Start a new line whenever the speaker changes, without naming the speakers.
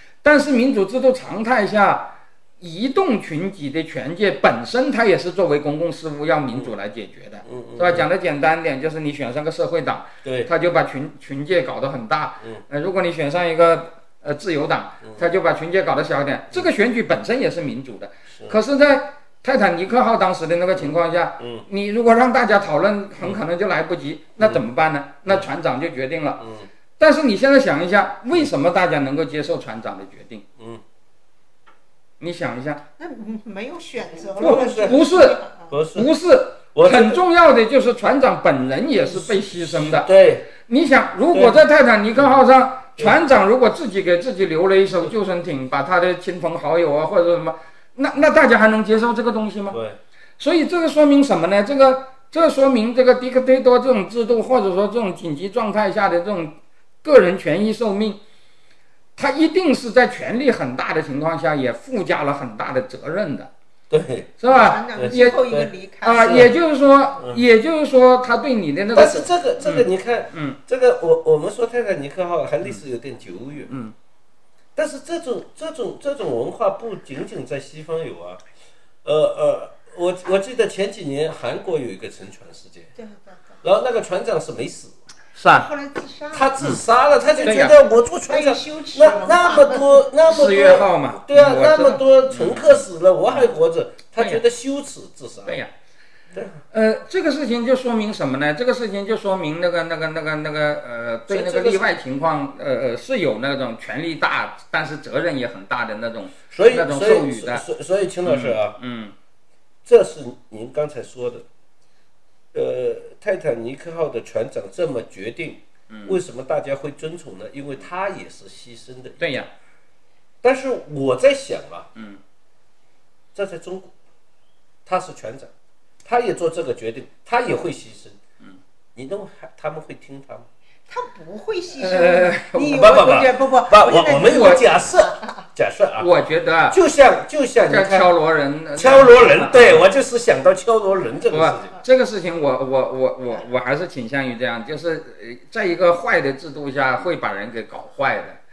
但是民主制度常态下，移动群体的权界本身它也是作为公共事务要民主来解决的，
嗯
是吧？讲的简单点，就是你选上个社会党。
对，
他就把群群界搞得很大。
嗯，
呃，如果你选上一个呃自由党，他就把群界搞得小一点。这个选举本身也是民主的，
是
可是，在泰坦尼克号当时的那个情况下，
嗯，
你如果让大家讨论，很可能就来不及，那怎么办呢？那船长就决定了。
嗯
但是你现在想一下，为什么大家能够接受船长的决定？
嗯，
你想一下，
那没有选 择
不
了，啊
是
不是
不是，
不是
我
很重要的就是船长本人也是被牺牲的。
对，
你想，如果在泰坦尼克号上，船长如果自己给自己留了一艘救生艇，把他的亲朋好友啊或者什么，那那大家还能接受这个东西吗？
对，
所以这个说明什么呢？这个这说明这个 dictator 这种制度，或者说这种紧急状态下的这种个人权益受命，他一定是在权力很大的情况下，也附加了很大的责任的，
对，
是吧？
船长最后一个离开
啊、
嗯是
也就是说，也就是说，他对你的那
但
个
是这个这个你看，
嗯，
这个我我们说泰坦尼克号还历史有点久远，
嗯，
但是这种这种这种文化不仅仅在西方有啊，呃呃，我我记得前几年韩国有一个沉船事件，
对对对，
然后那个船长是没死，
是啊，
后来自杀了，
他自杀了，他就
对
觉
呀
得我做船长
太羞耻
那
了，
那么多那么
四月
多，
号嘛，嗯
对啊，
我
那
知道
么多乘客死了，我还活着，他
对呀
觉得羞耻自杀，
对呀、
对
呃，这个事情就说明什么呢？这个事情就说明那个、那个、那个、那个，呃，对
这
那
这
个
个
例外情况，呃呃，是有那种权力大，但是责任也很大的那种，
所以
那种
所
授
以
予的，
所以所以秦老师啊，
嗯，
这是您刚才说的，呃，泰坦尼克号的船长这么决定，
嗯
为什么大家会遵从呢？因为他也是牺牲的。
对呀，
但是我在想啊，嗯，这在中国，他是船长，他也做这个决定，他也会牺牲，嗯，你认为还他们会听他吗？
他不会牺牲
呃
的。你
不
我
不不
我觉得不不，
不，
现在
我我们有
觉
个
得
假 设，假设啊，
我觉得啊
就像就像你
叫
看
敲锣人，呃
敲锣人，对我就是想到敲锣人这
不
个事情，
这个事情我，我我我我我还是倾向于这样，就是呃在一个坏的制度下会把人给搞坏的。